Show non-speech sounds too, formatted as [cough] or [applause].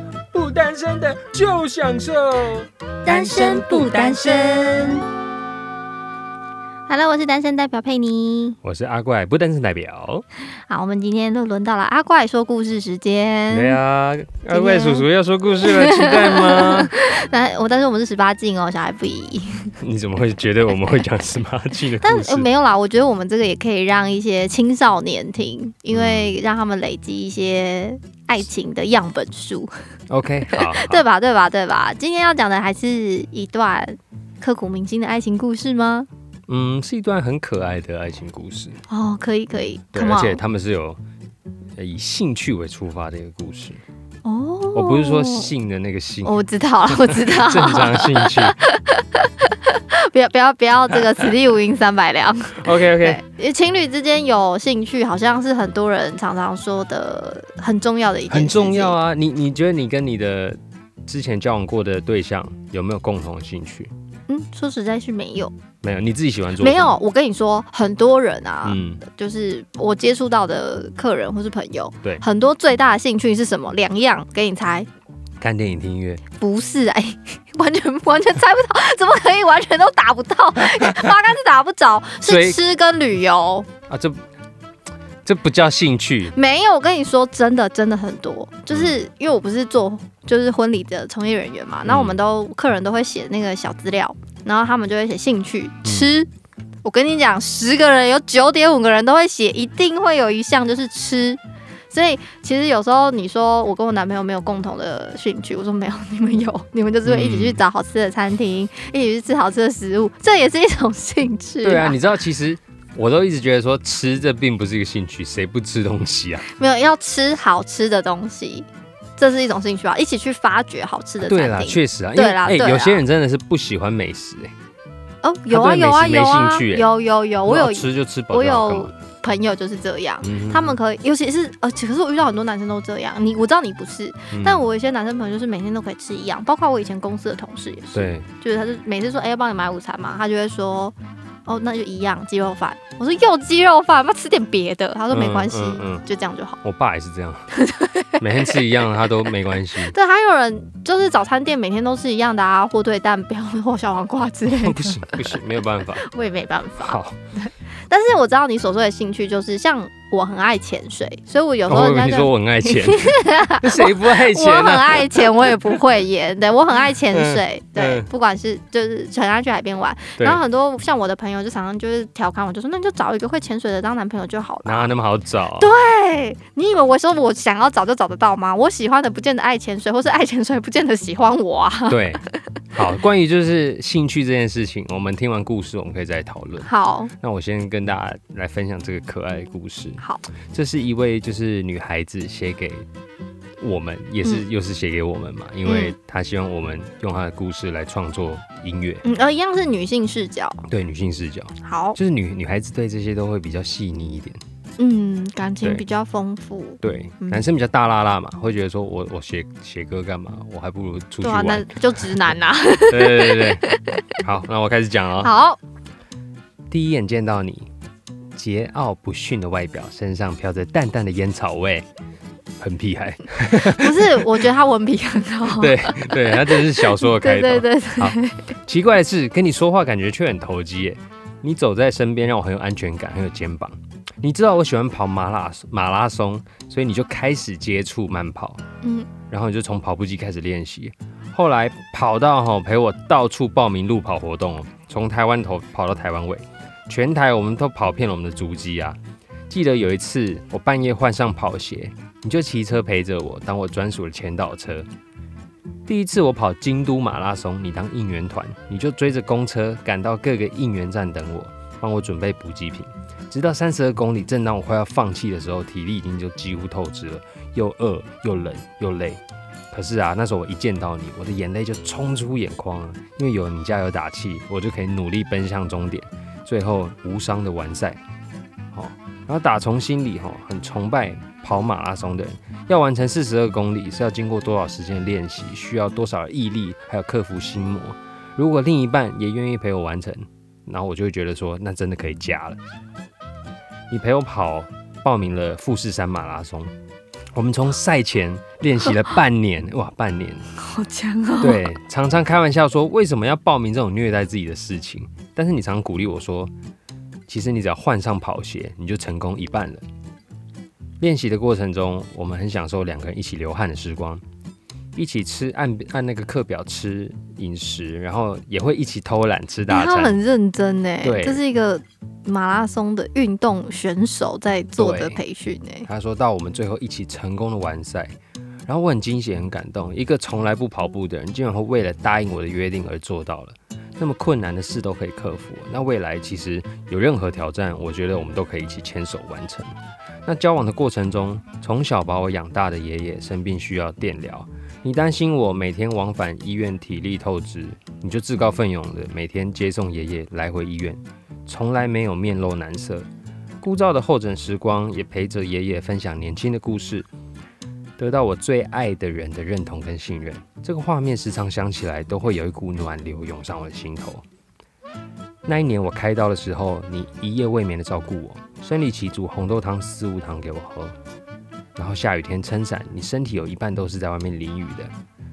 不单身的就享受。单身不单身？好了，我是单身代表佩妮。我是阿怪，不单身代表。好，我们今天又轮到了阿怪说故事时间。对啊，阿怪叔叔要说故事了，期待吗？ [laughs] 但我但是我们是十八禁哦，小孩不宜。你怎么会觉得我们会讲十八禁的但故事呃？没有啦，我觉得我们这个也可以让一些青少年听，因嗯为让他们累积一些爱情的样本数， [laughs] OK，好，好对吧？对吧？对吧？今天要讲的还是一段刻骨铭心的爱情故事吗？嗯，是一段很可爱的爱情故事，哦，可以，可以对， ，Come 而且 on，他们是有呃以兴趣为出发的一个故事。哦，我不是说性的那个性，哦我知 [laughs] 道了，我知道， [laughs] 正常兴趣。不要不要不要这个此地无银三百两。 [laughs] OK OK，对，因为情侣之间有兴趣，好像是很多人常常说的很重要的一件很重要啊。啊。你你觉得你跟你的之前交往过的对象有没有共同兴趣？嗯，说实在是没有，没有，你自己喜欢做什么没有。？我跟你说，很多人啊，嗯，就是我接触到的客人或是朋友，对很多最大的兴趣是什么？两样，给你猜，看电影、听音乐，不是哎、 [laughs] 完全完全猜不到，怎么可以完全都打不到？ [laughs] 八竿子打不着，所是以吃跟旅游。啊，这这不叫兴趣。没有，我跟你说，真的真的很多，就是嗯因为我不是做就是婚礼的从业人员嘛，那我们都客人都会写那个小资料，然后他们就会写兴趣吃。嗯我跟你讲，十个人有九点五个人都会写，一定会有一项就是吃。所以其实有时候你说我跟我男朋友没有共同的兴趣，我说没有， [laughs] 你们有，你们就是会一起去嗯找好吃的餐厅，一起去吃好吃的食物，这也是一种兴趣、对啊，你知道其实。我都一直觉得说吃这并不是一个兴趣，谁不吃东西啊？没有要吃好吃的东西，这是一种兴趣吧？一起去发掘好吃的对啦，餐厅。确实啊，因为对啦哎、对啦有些人真的是不喜欢美食、哎，哦，有啊他对美食有啊没有啊，兴趣欸有有有，我好有吃就吃饱我就好，干有嘛朋友就是这样。嗯哼他们可以，尤其是呃，其可是我遇到很多男生都这样。你我知道你不是，嗯但我有一些男生朋友就是每天都可以吃一样，包括我以前公司的同事也是，对，就是他就每次说哎、要帮你买午餐嘛，他就会说哦那就一样鸡肉饭。我说又鸡肉饭，那吃点别的。他说没嗯关系，嗯嗯就这样就好。我爸也是这样，每天吃一样的他都没关系。对，还有人就是早餐店每天都是一样的啊，火腿蛋 [laughs] 饼或小黄瓜之类哦不的，行不行，没有办法。我也没办 [laughs] 法。好，但是我知道你所说的兴趣就是像我很爱潜水，所以我有时候哦我人跟家你就说我很 [laughs] 爱钱，谁不爱钱我很啊？爱潜，我也不会淹。对，我很爱潜水。 [laughs] 嗯对嗯，不管是就是很爱去海边玩，对然后很多像我的朋友就常常就是调侃我，就说那你就找一个会潜水的当男朋友就好了。哪有那么好找啊？对，你以为我说我想要找就找得到吗？我喜欢的不见得爱潜水，或是爱潜水不见得喜欢我啊。对，好，关于就是兴趣这件事情，我们听完故事我们可以再讨论。好，那我先跟大家来分享这个可爱的故事。好，这是一位就是女孩子写给我们，也是、嗯又是写给我们嘛，因为她希望我们用她的故事来创作音乐，嗯，呃，一样是女性视角。对女性视角，好，就是女女孩子对这些都会比较细腻一点。嗯，感情对比较丰富。对，嗯男生比较大拉拉嘛，会觉得说我我写写歌干嘛？我还不如出去对啊，玩。那就直男啊 [laughs] 呐、对对对对。 [laughs] 好，那我开始讲了哦。好，第一眼见到你，桀骜不驯的外表，身上飘着淡淡的烟草味，很屁孩。不是，我觉得他文笔很好。对对，他这是 [laughs] 小说的开对头。哦对对好对，奇怪的是，跟你说话感觉却很投机耶。你走在身边，让我很有安全感，很有肩膀。你知道我喜欢跑马拉马拉松，所以你就开始接触慢跑。嗯，然后你就从跑步机开始练习，后来跑到哈、陪我到处报名路跑活动哦，从台湾头跑到台湾尾，全台我们都跑遍了我们的足迹啊。记得有一次我半夜换上跑鞋，你就骑车陪着我，当我专属的前导车。第一次我跑京都马拉松，你当应援团，你就追着公车赶到各个应援站等我，帮我准备补给品。直到三十二公里，正当我快要放弃的时候，体力已经就几乎透支了，又饿又冷又累。可是啊，那时候我一见到你，我的眼泪就冲出眼眶了，因为有你加油打气，我就可以努力奔向终点，最后无伤的完赛。好、然后打从心里哈、哦很崇拜跑马拉松的人，要完成四十二公里是要经过多少时间的练习，需要多少的毅力，还有克服心魔。如果另一半也愿意陪我完成，然后我就会觉得说，那真的可以加了。你陪我跑，报名了富士山马拉松，我们从赛前练习了半年，哇，半年。好强哦！对，常常开玩笑说为什么要报名这种虐待自己的事情，但是你常鼓励我说，其实你只要换上跑鞋，你就成功一半了。练习的过程中，我们很享受两个人一起流汗的时光，一起吃按按那个课表吃饮食，然后也会一起偷懒吃因为大他餐。很认真哎，对这是一个马拉松的运动选手在做的对培训哎，他说到我们最后一起成功的完赛，然后我很惊喜，很感动。一个从来不跑步的人，竟然会为了答应我的约定而做到了。那么困难的事都可以克服，那未来其实有任何挑战，我觉得我们都可以一起牵手完成。那交往的过程中，从小把我养大的爷爷生病需要电疗，你担心我每天往返医院体力透支，你就自告奋勇的每天接送爷爷来回医院，从来没有面露难色，枯燥的候诊时光，也陪着爷爷分享年轻的故事，得到我最爱的人的认同跟信任。这个画面时常想起来，都会有一股暖流涌上我的心头。那一年我开刀的时候，你一夜未眠的照顾我，生理期煮红豆汤、四物汤给我喝，然后下雨天撑伞，你身体有一半都是在外面淋雨的。